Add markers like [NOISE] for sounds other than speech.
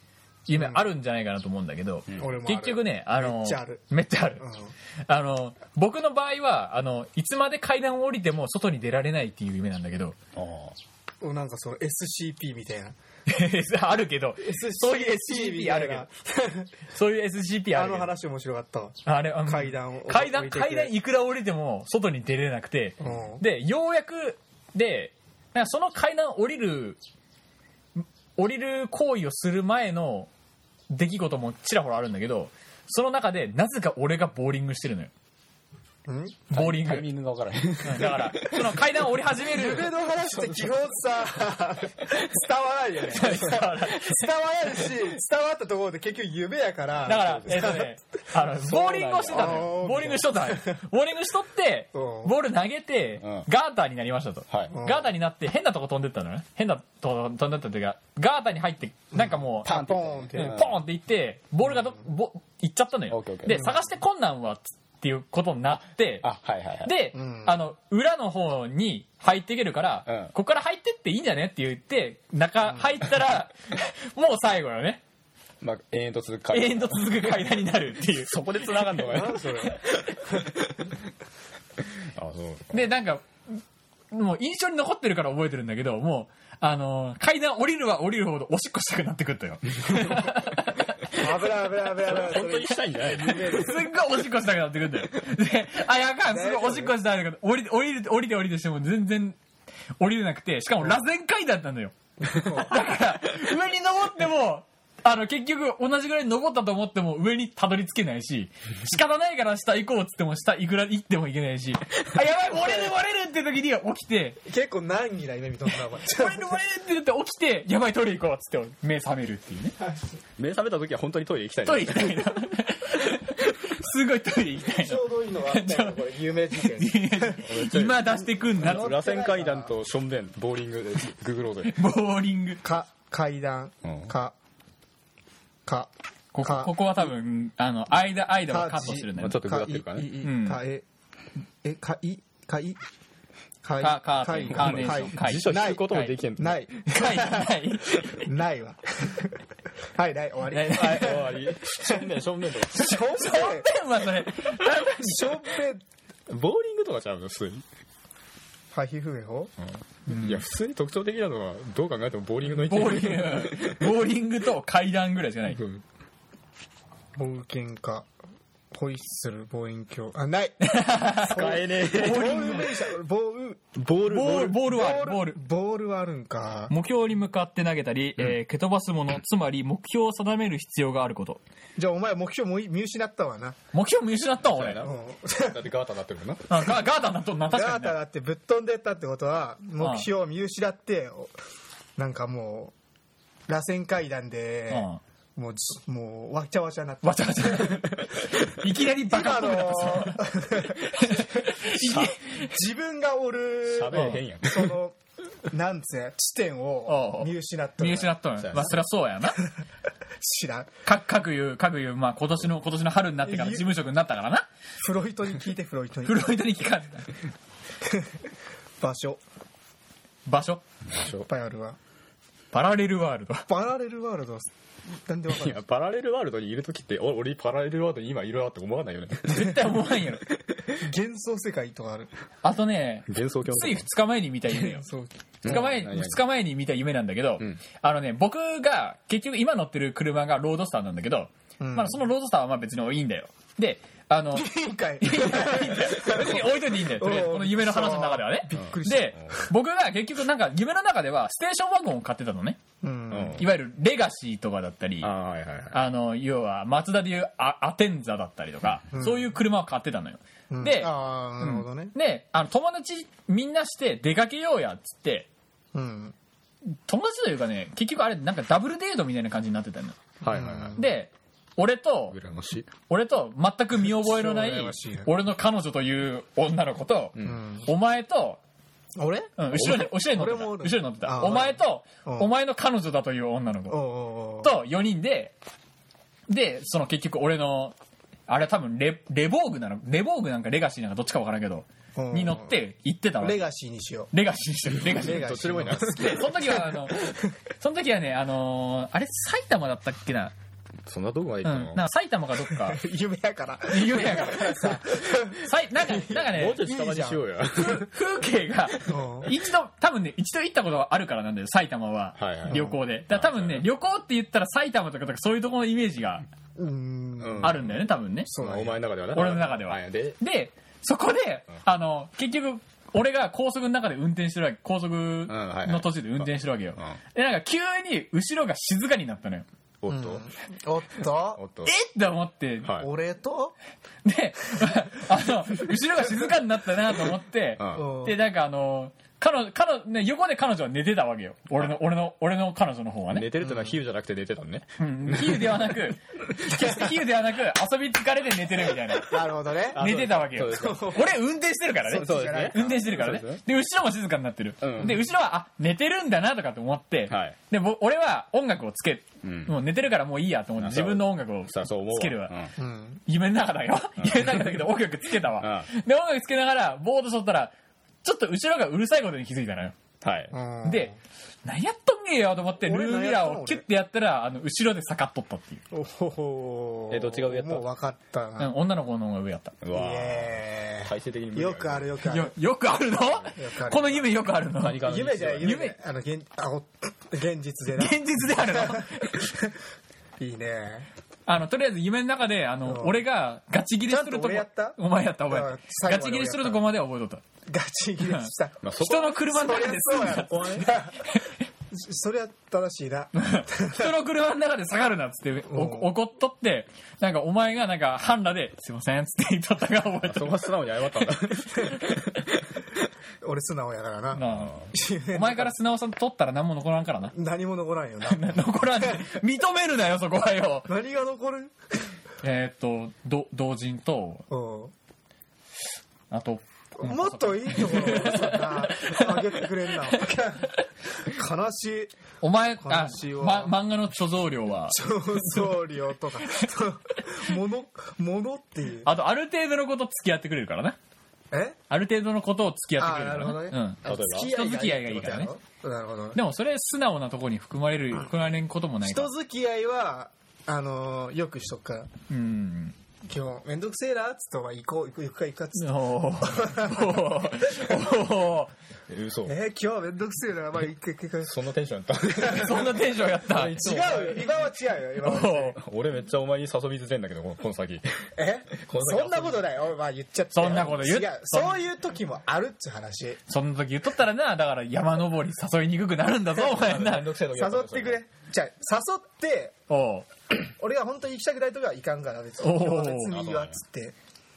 夢あるんじゃないかなと思うんだけど、俺んもある結局ねあのめっちゃあるめっちゃあるうんあの僕の場合はあのいつまで階段を降りても外に出られないっていう夢なんだけど [LAUGHS] ああおなんかその SCP みたいなあるけどそういう SCP あるけどがそういう SCP ああるのけど話面白かったわあれあの階段を階段降りてくる階段いくら降りても外に出れなくて、うんでようやくでなんかその階段降りる降りる行為をする前の出来事もちらほらあるんだけどその中でなぜか俺がボーリングしてるのようんボーリングタうイミんングが分からへんだからその階段を降り始める夢の話って基本さ伝わらないよねだから伝わらないし伝わったところで結局夢やからだから、えっ、とね、あの、ボーリングをしてたのあよ。ーボーリングしとったのよ。ボーリングしとって、うんボール投げてうん、ガーターになりましたと。はいうんガーターになって、変なとこ飛んでったのね。変なとこ飛んでったというか、ガーターに入って、なんかもう、パンってポーンってうんうんポンって行って、ボールがど、ぼ、行っちゃったのオよッケーオッケ。ーで、探して困難は、つっていうことになって、あはいはいはいで、うんあの、裏の方に入っていけるから、うんここから入ってっていいんじゃねって言って、中入ったら、 [LAUGHS] もう最後よね。まあ、延々と続く会永遠と続く階段になるっていう。 [LAUGHS] そこで繋がんのかよ何それあそうでなんかもう印象に残ってるから覚えてるんだけどもうあのー階段降りるは降りるほどおしっこしたくなってくった [LAUGHS] よすっ危ない危ない危ない危ない本当にしたいんじゃないごいおしっこしたくなってくったよであやかんすごいおしっこしたいんだけど降りて降りて降りて降りてしても全然降りれなくてしかも螺旋階段なのよだから上に登ってもあの結局同じぐらい登ったと思っても上にたどり着けないし仕方ないから下行こうっつっても下いくら行っても行けないしあやばい折れる折れるって時には起きて結構難儀な夢見とん [LAUGHS] なお前これの前って言って起きて、やばいトイレ行こうっつって目覚めるっていうね。 [LAUGHS] 目覚めた時は本当にトイレ行きたいねトイレ行きたいな。すごいトイレ行きたいちょうどいいのがあったよ、これ、有名事件。な。今出してくんな。ボ螺旋階段としょんべんボーリングでググろうぜーリング。か、階段う、んか、か、ここかここは多分、あの、間、間はカットするんだまあよちね。ょっと下ってるからいね。いうんかええかいかいかかカーテンいカーネーションかい辞書引くこともできへんないはい、はい。 [LAUGHS] ないわ [LAUGHS] はいない終わりないないはい、終わり。正面、正面とか。しょう正面はそれ。ションペンボーリングとかちゃうの、普通に。ハヒフエホいや、普通に特徴的なのは、どう考えてもボーリングの一点ボーリング、ボーリングと階段ぐらいしかない。うん冒険家ホイッスル望遠鏡あない使えねえ。ボール名車ボールボール、ボール、ボールはある、ボボーールル。ボールはあるんか目標に向かって投げたり、えー蹴飛ばすもの、つまり目標を定める必要があること。じゃあお前目標もい見失ったわな目標見失ったわ、俺。だあうんってガーターなってるもんな。ガガータだとんな、確かガーにタね。だってぶっ飛んでったってことは目標を見失っておなんかもう螺旋階段でもうじもうわちゃわちゃになっうん。たわちゃわちゃ。いきなりバカ今っぽのくなったそれ。 [LAUGHS] いき自分がおる喋れへんやん。そのなんつうの地点おをう見失った見失ったのそうやよ。なまあ、そりゃそうやな。知らんか、かくいう、かくいう、まあ、今年の、今年の春になってから事務職になったからな。 [LAUGHS] フロイトに聞いてフロイトにフロイトに聞かれた。場所場所いっぱいあるわパラレルワールド。パラレルワールドなんでわかいるや、パラレルワールドにいるときって、お俺パラレルワールドに今いるわって思わないよね。絶対思わんやろ。幻想世界とかあるあとね、幻想郷つい2日前に見た夢よ。そう2日前、うん何々二日前に見た夢なんだけど、うんあのね、僕が、結局今乗ってる車がロードスターなんだけど、うんまあそのロードスターはまあ別にいいんだよ。で、あの、い委員 [LAUGHS] 会やいいんだよ別に置いといていいんだよ、とりあえずおうこの夢の話の中ではね。びっくりしたで、僕が結局なんか夢の中ではステーションワゴンを買ってたのね。ううんんいわゆるレガシーとかだったり、ああ、はいはいはい。あの、要は、松田でいうアアテンザだったりとか、んそういう車を買ってたのよ。うんで、ああなるほどねで、あの、友達みんなして出かけようやっつって、うん友達というかね、結局あれ、なんかダブルデートみたいな感じになってたのよ。はいはいはい。で、俺と、羨ましい。俺と全く見覚えのないそう羨ましいね、俺の彼女という女の子と、んお前と、俺うん、後ろに、後ろに乗って俺た。も後おるろに乗ってた。あお前と、うんお前の彼女だという女の子おうおうおうと4人で、で、その結局俺の、あれは多分レ、レボーグなの、レボーグなんかレガシーなんかどっちかわからんけど、うんに乗って行ってたわレけ。ガシーにしよレガシーにしてる、レガシーレ。ガどシーっちでもいいな。でその時はあのその時はねあのーあれ埼玉だったっけな,、そんなとこまでう行んったの、、なんか埼玉かどっかう [LAUGHS] 夢や [LAUGHS] から有名やからささいなんかなんかもねうちょっと下までしようよ。ふ風景がうん一度多分ね一度行ったことがあるからなんだよ埼玉ははいはい旅行でだから多分ね旅行って言ったら埼玉とかとかそういうところのイメージがうんうんあるんだよね多分ねそうまあだおね前の中ではね。俺の中ではいで、でそこであの結局俺が高速の中で運転してるわけ高速の途中で運転してるわけよ、うんでなんか急に後ろが静かになったのよおうっんと、おっおとっえと。って思って、はい。俺とで、 [LAUGHS] あの、後ろが静かになったなと思ってう、んうんで、なんかあの、彼女、彼女、ね、横で彼女は寝てたわけよ。俺の、俺の、俺の彼女の方はね。寝てるってのは比喩じゃなくて寝てたのね。うん。比喩ではなく、 [LAUGHS] 決して比喩ではなく、遊び疲れて寝てるみたいな。なるほどねあ寝てたわけよそうですか。俺運転してるからね。そうですね運転してるからねそうですで、ね。後ろも静かになってる。うんで、後ろは、あ、寝てるんだなとかって思ってはい、で、ぼ俺は音楽をつけ、うんもう寝てるからもういいやと思って、あそう自分の音楽をさあ、そう思うわ。つけるわ。ううん夢の中だよ。夢の中だけど音楽つけたわ。で、音楽つけながら、ぼーっとしとったら、ちょっと後ろがうるさいことに気づいたのよ。んはい。うんで、何やっとんねえよと思って、ル俺ームミラーをキュッてやったら、あの、後ろで下がっとったっていう。おほほえどっちが上やったもう分かったうんな、女の子の方が上やった。うイわエ体制的に無ーイ理よくあるよくあよる、よくあるのあるこの夢よくあるの何現かの日常夢じゃない夢夢あの現あお現実 [LAUGHS] でな実であるのいいねあの、とりあえず夢の中で、あうの、ん俺がガチ切れするとこちゃんと俺やったお前やった、お前やっあた。最後ガまでチ切れするとこまでは覚えとっガチギレしたまた。あ、そこ人の車の中ですぐそりゃそうやそそれは正しいな人の車の中で下がるなっつっておうん怒っとってなんかお前がなんか半裸で「すいません」っつって言っとったが覚えそとこは素直に [LAUGHS] 謝ったんだ。俺素直やからななあお前から素直さん取ったら何も残らんからな [LAUGHS] 何も残らんよな残らんね認めるなよそこはよ何が残るえーっとど同人とうんあともっといいところをさあげてくれんな悲しいお前、あ話、をま、漫画の貯蔵量は、貯蔵量とかものものっていうあとある程度のこと付き合ってくれるからね。えある程度のことを付き合ってあくあれなるるかほどらねね。うん。あ例えば人付き合いがいいからねってことやろなるほどねでもそれ素直なところに含まれる、含まれんこともないから人。付き合いはあのーよくしとくからうん。今日めんどくせえなっつったら行こう行く行くか行くかっつっておーおー嘘えー今日めんどくせえなまあ行く行く行くそんなテンションやったそんなテンションやった。違うよ今は違うよ今おは [LAUGHS] ー俺めっちゃお前に誘いづれんだけどこのこの先えこの先遊びそんなことないおいまあ言っちゃってそんなこと言っ違うそういう時もあるっちゅう話誘そんな時言っとったらな、だから山登り誘いにくくなるん [LAUGHS] だぞ、お前め。なんどくせえ時やってくれじゃあ誘っておう俺が本当に行きたくないときは行かんから別おにー今日は別にいいわっつって